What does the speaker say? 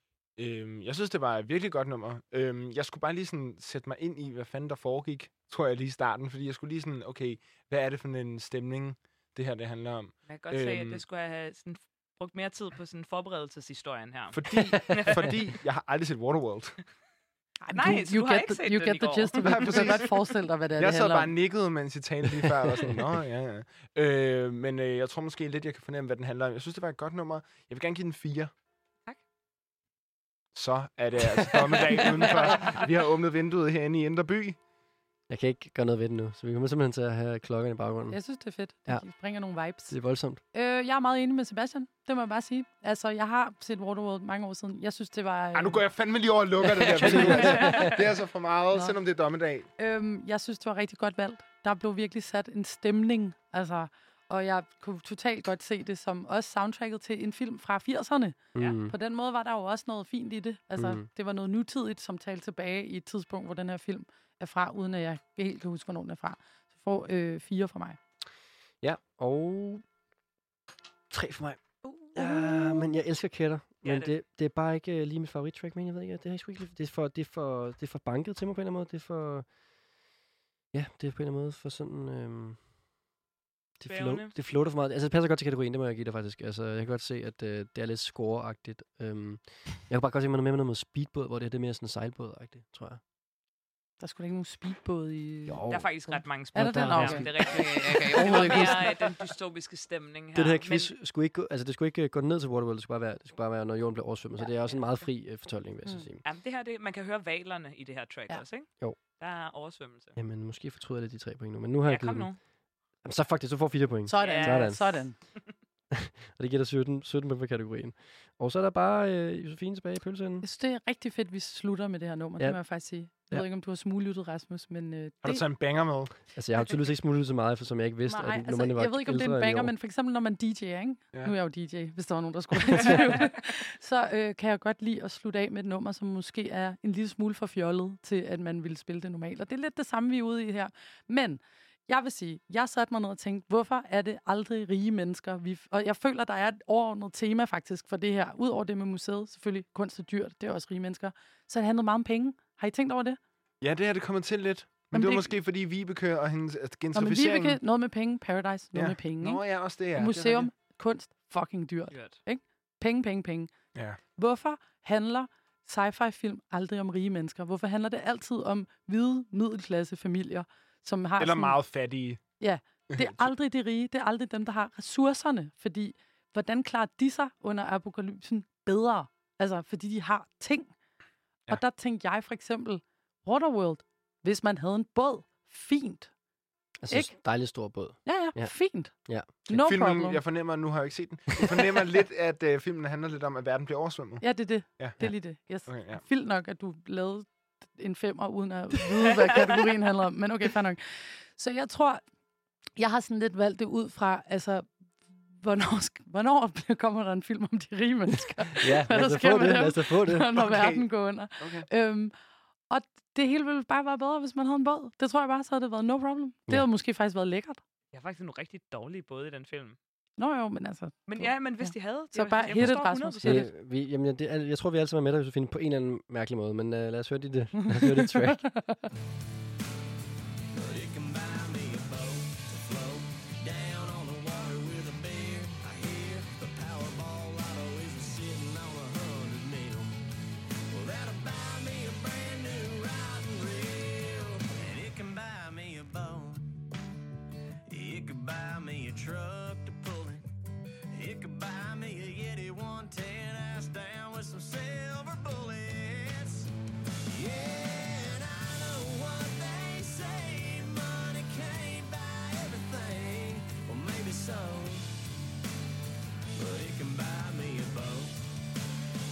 Øhm, jeg synes, det var et virkelig godt nummer. Øhm, jeg skulle bare lige sådan sætte mig ind i, hvad fanden der foregik, tror jeg lige i starten. Fordi jeg skulle lige sådan, okay, hvad er det for en stemning, det her det handler om? Jeg kan godt øhm. se, at Øhm. det skulle have sådan, brugt mere tid på sådan forberedelseshistorien her. Fordi, fordi jeg har aldrig set Waterworld. Nej, så du har ikke set you den get i the går. gist of it. Nej, Du kan præcis. godt forestille dig, hvad det er, jeg det sad handler bare om. og nikkede, mens I talte lige før, og var sådan, nå, ja, ja. Øh, men øh, jeg tror måske lidt, jeg kan fornemme, hvad den handler om. Jeg synes, det var et godt nummer. Jeg vil gerne give den 4. Tak. Så er det altså dommedag udenfor. Vi har åbnet vinduet herinde i Indre By. Jeg kan ikke gøre noget ved det nu, så vi kommer simpelthen til at have klokkerne i baggrunden. Jeg synes, det er fedt. Ja. Det bringer nogle vibes. Det er voldsomt. Øh, jeg er meget enig med Sebastian. Det må jeg bare sige. Altså, jeg har set Waterworld mange år siden. Jeg synes, det var... Ej, nu øh, går jeg fandme lige over og lukker det der vindue. altså. Det er altså for meget, Nå. selvom det er dommedag. Øhm, jeg synes, det var rigtig godt valgt. Der blev virkelig sat en stemning, altså, og jeg kunne totalt godt se det som også soundtracket til en film fra 80'erne. Ja. Mm. På den måde var der jo også noget fint i det. Altså, Mm. mm. det var noget nutidigt, som talte tilbage i et tidspunkt, hvor den her film er fra, uden at jeg helt kan huske, hvornår den er fra. Så får øh, fire fra mig. Ja, og tre for mig. Ja, men jeg elsker kætter. Ja, Men det- det, det er bare ikke øh, lige mit favorittrack, men jeg ved ikke, det, har jeg sgu ikke, lige- det, er for, det, er for, det er for banket til mig på en eller anden måde. Det er for... Ja, det er på en eller anden måde for sådan... Øhm, det, Svævende. float, det floater for meget. Altså, det passer godt til kategorien, det må jeg give dig faktisk. Altså, jeg kan godt se, at øh, det er lidt scoreagtigt. Øhm, jeg kunne bare godt se, at man er med med noget med speedbåd, hvor det her det er mere sådan sejlbådagtigt, tror jeg. Der skulle da ikke nogen speedbåd i... Der er faktisk ret mange Er spørgsmål. der den? her, Okay. men Det er rigtigt. Okay, det var overhovedet ikke mere øh, den dystopiske stemning her. Det her men- quiz men... skulle ikke gå, altså det skulle ikke øh, gå ned til Waterworld, det skulle bare være, det skulle bare være når jorden blev oversvømmet, ja, så det er også en meget fri øh, fortolkning, vil jeg Mm. så sige. Ja, men det her, det, man kan høre valerne i det her track Ja. ja. også, ikke? Jo. Der er oversvømmelse. Jamen, måske fortryder jeg lidt de tre point nu, men nu har Ja, jeg givet kom dem. nu. Jamen, så fuck det, så får jeg fire point. Sådan, Ja. sådan. Sådan. sådan. Og det giver dig 17, 17 point for kategorien. Og så er der bare øh, Josefine tilbage i pølseenden. Jeg synes, det er rigtig fedt, at vi slutter med det her nummer, ja. Ja. det må jeg faktisk sige. Jeg Ja. ved ikke, om du har smuglyttet, Rasmus, men øh, Har du taget en banger med? Altså, jeg har jo tydeligvis ikke smuttet så meget, for som jeg ikke vidste, Nej, at altså, nummerne var jeg ved ikke, om det er ældre en end i banger, år. men for eksempel, når man DJ'er, ikke? Ja. Ja. Nu er jeg jo DJ, hvis der var nogen, der skulle være i tvivl. Så øh, kan jeg godt lide at slutte af med et nummer, som måske er en lille smule for fjollet til, at man ville spille det normalt. Og det er lidt det samme, vi er ude i her. Men jeg vil sige, jeg satte mig ned og tænkte, hvorfor er det aldrig rige mennesker? Vi, og jeg føler, der er et overordnet tema faktisk for det her. Udover det med museet, selvfølgelig kunst og dyrt, det er også rige mennesker. Så det handlede meget om penge. Har I tænkt over det? Ja, det her, det kommer til lidt. Men Jamen, det var det- måske, fordi Vibeke og hendes altså, Nå, men gentrificering... Vibeke, noget med penge. Paradise, noget ja. med penge. Ikke? Nå ja, også det, ja. Det ja, er museum, kunst, fucking dyrt. Dyrt. Penge, penge, penge. Ja. Hvorfor handler sci-fi-film aldrig om rige mennesker? Hvorfor handler det altid om hvide middelklasse familier, som har... rigtigt. Eller sådan- meget fattige. Det er aldrig de rige, det er aldrig dem, der har ressourcerne, fordi hvordan klarer de sig under apokalypsen bedre? Altså, fordi de har ting. Ja. Ja. Og der tænkte jeg for eksempel, Waterworld, hvis man havde en båd, fint. Altså, ikke? dejlig stor båd. Ja, ja, Ja. fint. Ja. No filmen, problem. jeg fornemmer, nu har jeg ikke set den, jeg fornemmer lidt, at øh, filmen handler lidt om, at verden bliver oversvømmet. Ja, det er det. Ja. Det er lige det. Yes. Okay, ja. Vildt nok, at du lavede en femmer, uden at vide, hvad kategorien handler om. Men okay, fair nok. Så jeg tror, jeg har sådan lidt valgt det ud fra, altså, hvornår, sk- hvornår bliver- kommer der en film om de rige mennesker, Ja, Hvad lad der os da sker få med det. dem? Lad os da få det. når Okay. verden går under. Okay. Øhm, og det hele ville bare være bedre, hvis man havde en båd. Det tror jeg bare, så havde det været no problem. Det Ja. havde måske faktisk været lækkert. Jeg har faktisk nogle rigtig dårlige både i den film. Nå jo, men altså, Men Du- ja, men hvis de havde... Så jeg- bare jeg hit it, forstår Rasmus. 100%. Hit it. Det, vi, jamen, ja, det, er- jeg tror, vi alle sammen er med dig, Josefine, på en eller anden mærkelig måde, men uh, lad os høre dit, øh, lad os høre dit track. It can buy me a boat. It could buy me a truck to pull it. It could buy me a Yeti 110 ass down with some silver bullets. Yeah, and I know what they say. Money can't buy everything. Well, maybe so. But it can buy me a boat.